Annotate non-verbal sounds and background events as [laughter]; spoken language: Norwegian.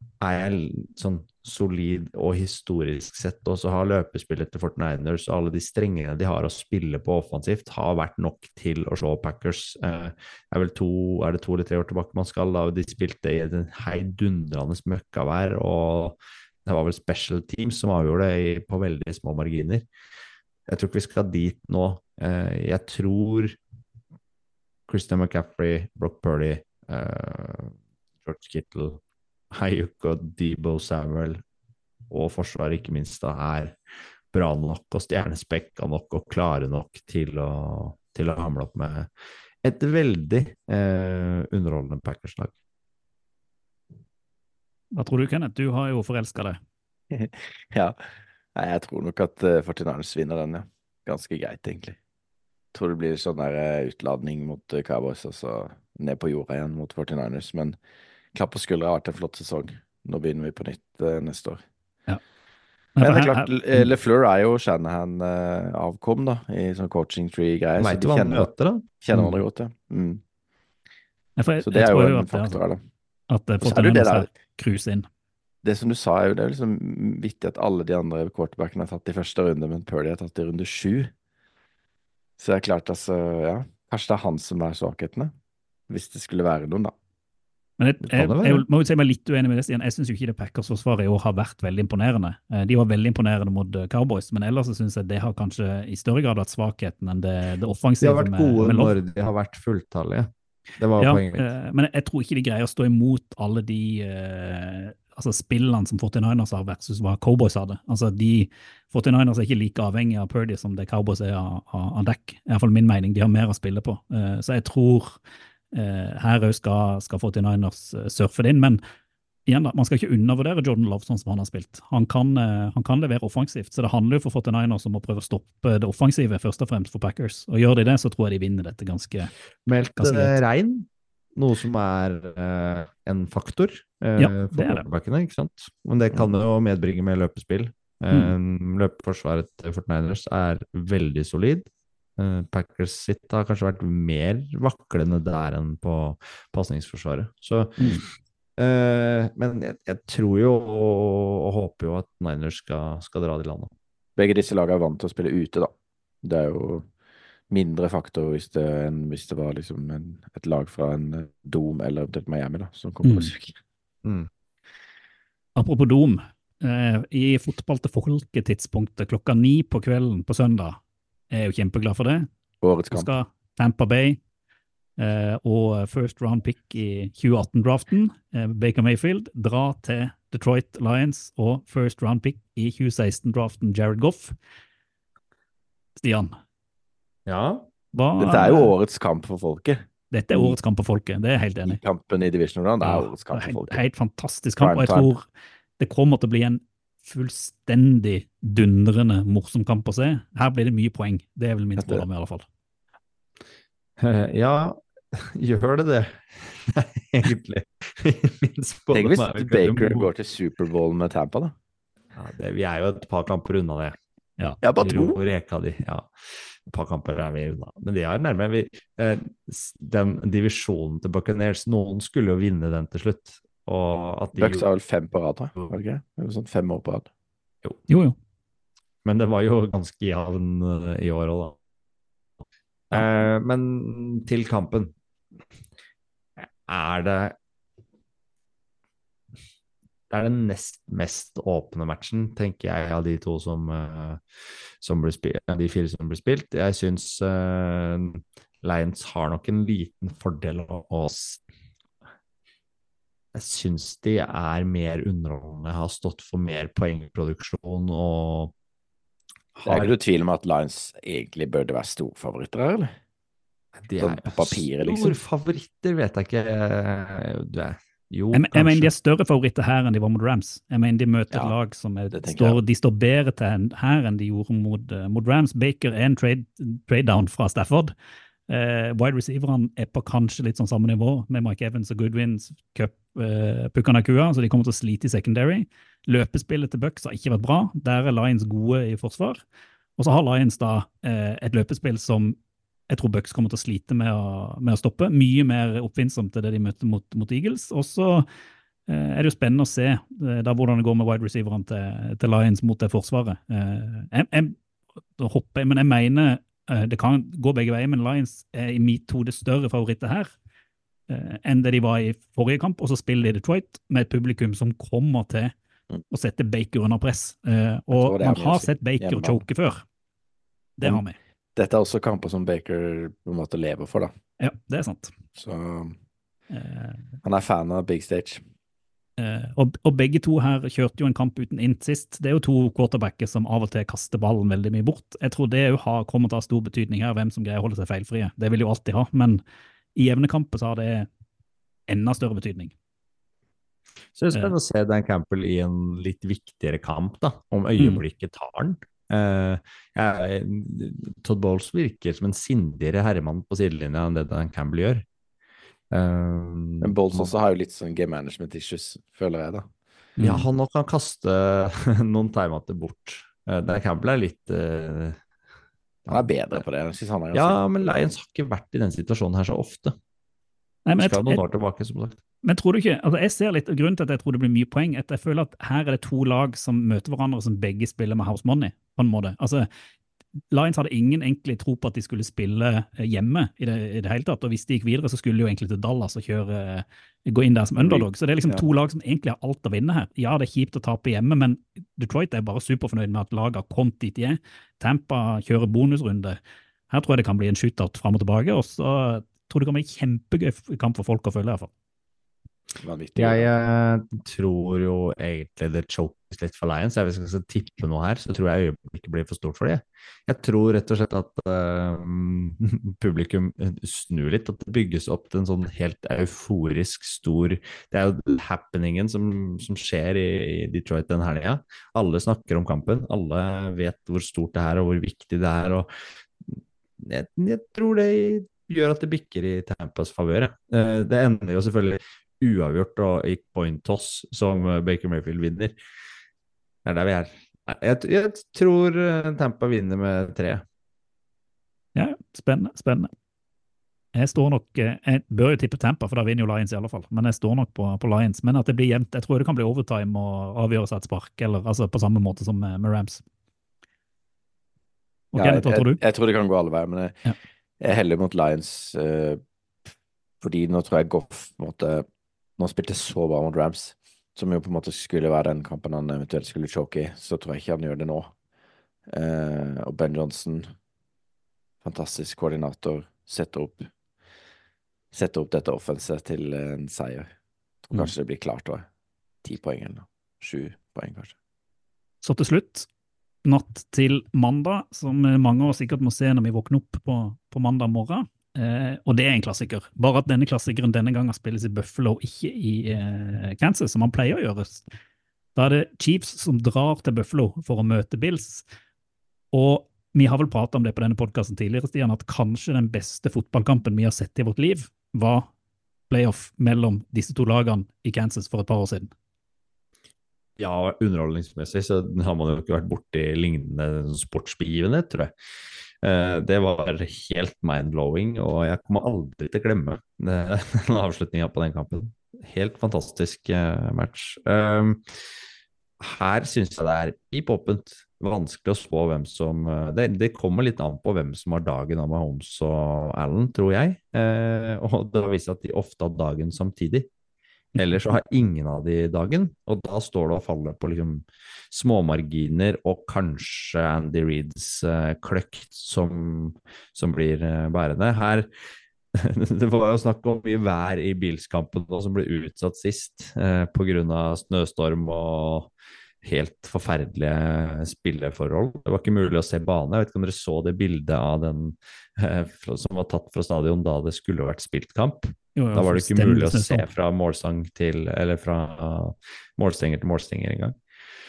er jeg sånn solid og historisk sett også har løpespillet til Fortniners og alle de strengene de har å spille på offensivt, har vært nok til å slå Packers. Uh, er, vel to, er det to eller tre år tilbake man skal, da de spilte i et heidundrende møkkavær, og det var vel special teams som avgjorde det i, på veldig små marginer. Jeg tror ikke vi skal dit nå. Eh, jeg tror Christian McCaffrey, Brock Purdy, eh, George Kittle, [laughs] Hayuk og Debo Samuel og Forsvaret ikke minst da er bra nok og stjernespekka nok og klare nok til å, til å hamle opp med et veldig eh, underholdende Packers-lag. Hva tror du, Kenneth? Du har jo forelska deg. [laughs] Ja. Nei, jeg tror nok at uh, 49ers vinner den, ja. Ganske greit, egentlig. Jeg Tror det blir sånn der eh, utladning mot uh, Cowboys, og så ned på jorda igjen mot 49ers. Men klapp på skuldra har vært en flott sesong. Nå begynner vi på nytt uh, neste år. Men det er klart, Le- LeFleur er jo Shanahan-avkom, da, i sånn coaching tree-greier. Så Veit de du hva han kjenner, møter, da? kjenner Mm. hverandre godt, ja. Mm. Ja, jeg- Så det er jo en faktor her, da. At eh, Og så det jo det 49ers der- her cruiser inn. Det som du sa, er jo det er liksom vittig at alle de andre quarterbackene har tatt i første runde, men Purdy har tatt i runde sju. Så det er klart, altså, ja. Kanskje det er han som er svakhetene. Hvis det skulle være noen, da. Men jeg, jeg, jeg må jo si meg litt uenig med det, Stian. Jeg syns ikke det Packers-forsvaret i år har vært veldig imponerende. Eh, De var veldig imponerende mot eh, Cowboys, men ellers så syns jeg det har kanskje i større grad vært svakheten enn det, det De har vært gode når de har vært fulltallige. Det var Ja, poenget mitt. eh, men jeg tror ikke de greier å stå imot alle de eh, altså spillene som 49ers har versus hva Cowboys hadde. Altså de 49ers er ikke like avhengig av Purdy som det Cowboys er av, av, dekk. I hvert fall min mening. De har mer å spille på. Eh, så jeg tror her òg skal, skal 49ers eh, surfe det inn. Men igjen da, man skal ikke undervurdere Jordan Love sånn som han har spilt. Han kan, eh, han kan levere offensivt, så det handler jo for 49ers om å prøve å stoppe det offensive, først og fremst for Packers. Og gjør de det, så tror jeg de vinner dette ganske Meldt eh, regn, noe som er eh, en faktor eh, Ja, for er quarterbackene, ikke sant? Men det kan jo medbringe med løpespill. Eh, Løpeforsvaret til 49ers er veldig solid. Eh, Packers sitt har kanskje vært mer vaklende der enn på pasningsforsvaret. Så Mm. Eh, Men jeg, jeg tror jo og, og håper jo at Niners skal, skal dra det i landet. Begge disse lagene er vant til å spille ute, da. Det er jo mindre faktor hvis det, enn hvis det var liksom en, et lag fra en Dom Dome eller eventuelt Miami, da, som kom Mm. på besøk. Mm. Apropos Dom. Eh, I fotball til folket-tidspunktet klokka ni på kvelden på søndag. Jeg er jo kjempeglad for det. Årets Så kamp. skal Tampa Bay eh, og first round pick i 2018-draften, eh, Baker Mayfield, dra til Detroit Lions og first round pick i 2016-draften, Jared Goff. Stian, Ja. hva Dette er jo årets kamp for folket. Dette er årets kamp for folket, det er jeg helt enig i. Kampen i Division Round er årets kamp for helt, folket. helt fantastisk kamp, og jeg tror det kommer til å bli en fullstendig dundrende morsom kamp å se. Her blir det mye poeng. Det er vel min spådom, i alle fall. Eh, Ja, [laughs] gjør det det? [laughs] Nei, egentlig. [laughs] Tenk hvis er Baker går til Superbowl med Tampa, da. ja, det, Vi er jo et par kamper unna det. Ja. Ja, bare to. Reka de. ja. Et par kamper er vi unna. Men de er nærme. Vi, eh, den divisjonen til Buccaneers, noen skulle jo vinne den til slutt. Og at de, Bucks har vel fem på rad, da? jeg. Var det ikke det? Det sånn fem år på rad. Jo, jo. Men det var jo ganske jevn eh, i år òg, da. Eh, men til kampen. Er det Det er den nest mest åpne matchen, tenker jeg, av de to som, eh, som blir spilt, de fire som blir spilt. Jeg syns uh, Lions har nok en liten fordel av oss. Jeg syns de er mer underholdende, har stått for mer poengproduksjon og Det er ikke noe tvil om at Lions egentlig burde være storfavoritter her, eller? De er på papiret, liksom. Storfavoritter vet jeg ikke. du er, jo, Jeg, jeg mener de er større favoritter her enn de var mot Rams. Jeg mener de møter et Ja, lag som er, står, de står bedre til en- her enn de gjorde mot, eh, mot Rams. Baker er en trade, trade down fra Stafford. Uh, wide receiverne er på kanskje litt sånn samme nivå med Mike Evans og Goodwins cup eh, av kua, så de kommer til å slite i secondary. Løpespillet til Bucks har ikke vært bra. Der er Lions gode i forsvar. Og så har Lions da uh, et løpespill som jeg tror Bucks kommer til å slite med å, med å stoppe. Mye mer oppfinnsomt til det de møtte mot, mot Eagles. Og så eh, er det jo spennende å se eh, da hvordan det går med wide receiverne til, til Lions mot det forsvaret. Eh, jeg, jeg, da hopper men jeg mener eh, det kan gå begge veier, men Lions er i mitt hode større favoritter her eh, enn det de var i forrige kamp. Og så spiller de Detroit med et publikum som kommer til Mm. å sette Baker under press. Eh, og man har sett Baker choke før. Det har vi. Dette er også kamper som Baker på en måte lever for, da. Ja, det er sant. Så Eh, han er fan av big stage. Uh, og, og begge to her kjørte jo en kamp uten int sist. Det er jo to quarterbacker som av og til kaster ballen veldig mye bort. Jeg tror det har, kommer til å ha stor betydning her, hvem som greier å holde seg feilfrie. Det vil jo alltid ha, men i jevne kamper så har det enda større betydning. Så det er spennende å se Dan Campbell i en litt viktigere kamp, da, om øyeblikket tar den. Eh, jeg, Todd Bowles virker som en sindigere herremann på sidelinja enn det Dan Campbell gjør. Uh, Men Bowles også har jo litt sånn game management issues, føler jeg, da. Ja, han nok kan kaste [laughs] noen timeouter bort. Uh, Dan Campbell er litt uh, Han er bedre på det. Jeg synes han er Ja, men Lions har ikke vært i den situasjonen her så ofte. Nei, men jeg, Skal noen år tilbake, som sagt. Men tror du ikke, altså jeg ser litt, Grunnen til at jeg tror det blir mye poeng, at jeg føler at her er det to lag som møter hverandre som begge spiller med house money. på en måte. Altså, Lions hadde ingen egentlig tro på at de skulle spille eh, hjemme i det, i det hele tatt. og Hvis de gikk videre, så skulle de jo egentlig til Dallas og kjøre, eh, gå inn der som underdog. Så det er liksom to lag som egentlig har alt å vinne her. Ja, det er kjipt å tape hjemme, men Detroit er bare superfornøyd med at laget har kommet dit de er. Tampa kjører bonusrunde. Her tror jeg det kan bli en shootout fram og tilbake. og så tror jeg det kan bli en kjempegøy kamp for folk å følge. i hvert fall. Vanvittig. Jeg eh, tror jo egentlig det chokes litt for Lions. Hvis jeg skal tippe noe her, så tror jeg øyeblikket blir for stort for dem. Jeg tror rett og slett at uh, [laughs] publikum snur litt, at det bygges opp til en sånn helt euforisk stor Det er jo happeningen som, som skjer i, i Detroit den helga. Alle snakker om kampen, alle vet hvor stort det er og hvor viktig det er. og jeg, jeg tror det gjør at det bikker i Tampas favør. Eh, Det ender jo selvfølgelig uavgjort og i point toss som eh, Baker Mayfield vinner. Det er der vi er. Jeg, jeg tror eh, Tampa vinner med tre. Ja, spennende. spennende. Jeg står nok, eh, jeg bør jo tippe Tampa, for da vinner jo Lions i alle fall. Men jeg står nok på, på Lions. Men at det blir jevnt. Jeg tror det kan bli overtime og avgjøres av et spark, eller altså på samme måte som med, med Rams. Okay, Ja, jeg, jeg, tror jeg, tror det kan gå alle veier, men jeg, Ja. jeg heller mot Lions Uh, fordi nå tror jeg Goff på en han spilte så bra mot Rams, som jo på en måte skulle være den kampen han eventuelt skulle choke i, så tror jeg ikke han gjør det nå. Eh, og Ben Johnson, fantastisk koordinator, setter opp setter opp dette offenset til en seier. Og kanskje Mm. kanskje det blir klart òg. Ti poeng eller noe. Sju poeng, kanskje. Så til slutt, natt til mandag, som mange av oss sikkert må se når vi våkner opp på, på mandag morgen. Eh, og det er en klassiker. Bare at denne klassikeren denne gangen spilles i Buffalo, ikke i eh, Kansas, som han pleier å gjøre. Da er det Chiefs som drar til Buffalo for å møte Bills. Og vi har vel pratet om det på denne podkasten tidligere, Stian, at kanskje den beste fotballkampen vi har sett i vårt liv, var playoff mellom disse to lagene i Kansas for et par år siden. Ja, underholdningsmessig så har man jo ikke vært borti lignende sportsbegivenhet, tror jeg. Eh, Det var helt mind-blowing, og jeg kommer aldri til å glemme eh, [laughs] den avslutninga på den kampen. Helt fantastisk eh, match. Um, Her syns jeg det er pip åpent. Vanskelig å spå hvem som eh, det, det kommer litt an på hvem som har dagen av Mahomes og Allen, tror jeg. Eh, og det seg at de ofte har dagen samtidig. Eller så har ingen av de dagen, og da står det og faller på liksom småmarginer og kanskje Andy Reeds uh, kløkt som, som blir uh, bærende. Her [laughs] det var jo snakk om mye vær i bilskampen og som ble utsatt sist eh, pga. snøstorm og helt forferdelige spilleforhold. Det var ikke mulig å se bane. Jeg vet ikke om dere så det bildet av den eh, som var tatt fra stadion da det skulle vært spilt kamp. Jo, jo, Da var det ikke mulig å se fra målsang til Eller fra målstenger til målstenger engang.